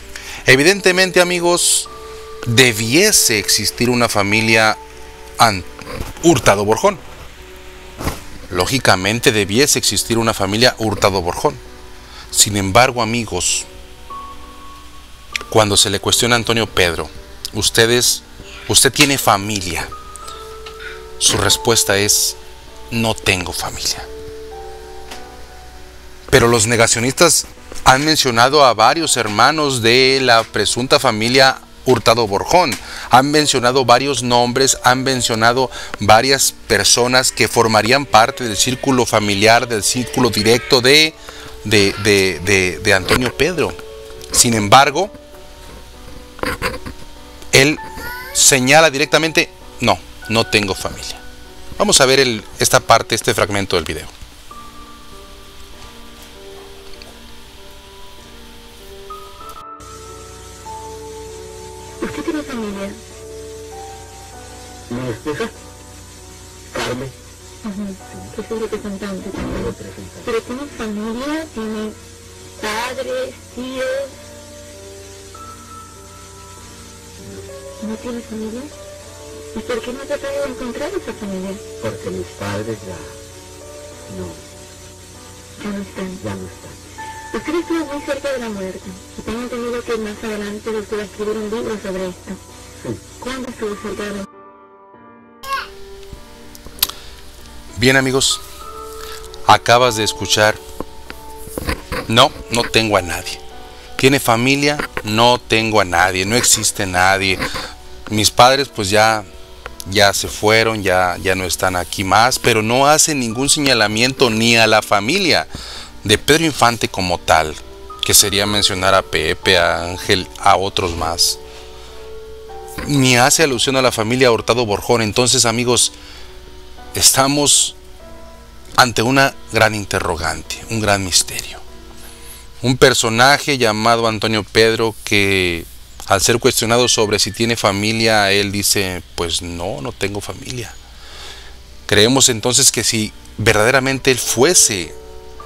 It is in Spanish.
Evidentemente, amigos, debiese existir una familia Hurtado Borjón. Lógicamente debiese existir una familia Hurtado Borjón. Sin embargo, amigos, cuando se le cuestiona a Antonio Pedro, ustedes, usted tiene familia. Su respuesta es, no tengo familia. Pero los negacionistas han mencionado a varios hermanos de la presunta familia Hurtado Borjón. Han mencionado varios nombres, han mencionado varias personas que formarían parte del círculo familiar, del círculo directo de, de, de Antonio Pedro. Sin embargo, él señala directamente, no, no tengo familia. Vamos a ver el, esta parte, este fragmento del video. ¿Usted tiene familia? Mi esposa, Carmen, que también. tengo tres hijas. Pero tiene familia, tiene padres, tíos. ¿No tiene familia? ¿Y por qué no te ha podido encontrar esa familia? Porque mis padres ya no, Ya no están. ya no están. Usted estuvo muy cerca de la muerte. Y tengo entendido que más adelante usted va a escribir un libro sobre esto. Sí. ¿Cuándo estuvo cerca de la muerte? Bien amigos, acabas de escuchar, no, no tengo a nadie. ¿Tiene familia? No tengo a nadie, no existe nadie. Mis padres pues ya, ya se fueron, ya, ya no están aquí más, pero no hacen ningún señalamiento ni a la familia de Pedro Infante como tal, que sería mencionar a Pepe, a Ángel, a otros más. Ni hace alusión a la familia Hurtado Borjón. Entonces amigos, estamos ante una gran interrogante, un gran misterio. Un personaje llamado Antonio Pedro que al ser cuestionado sobre si tiene familia, él dice, pues no, no tengo familia. Creemos entonces que si verdaderamente él fuese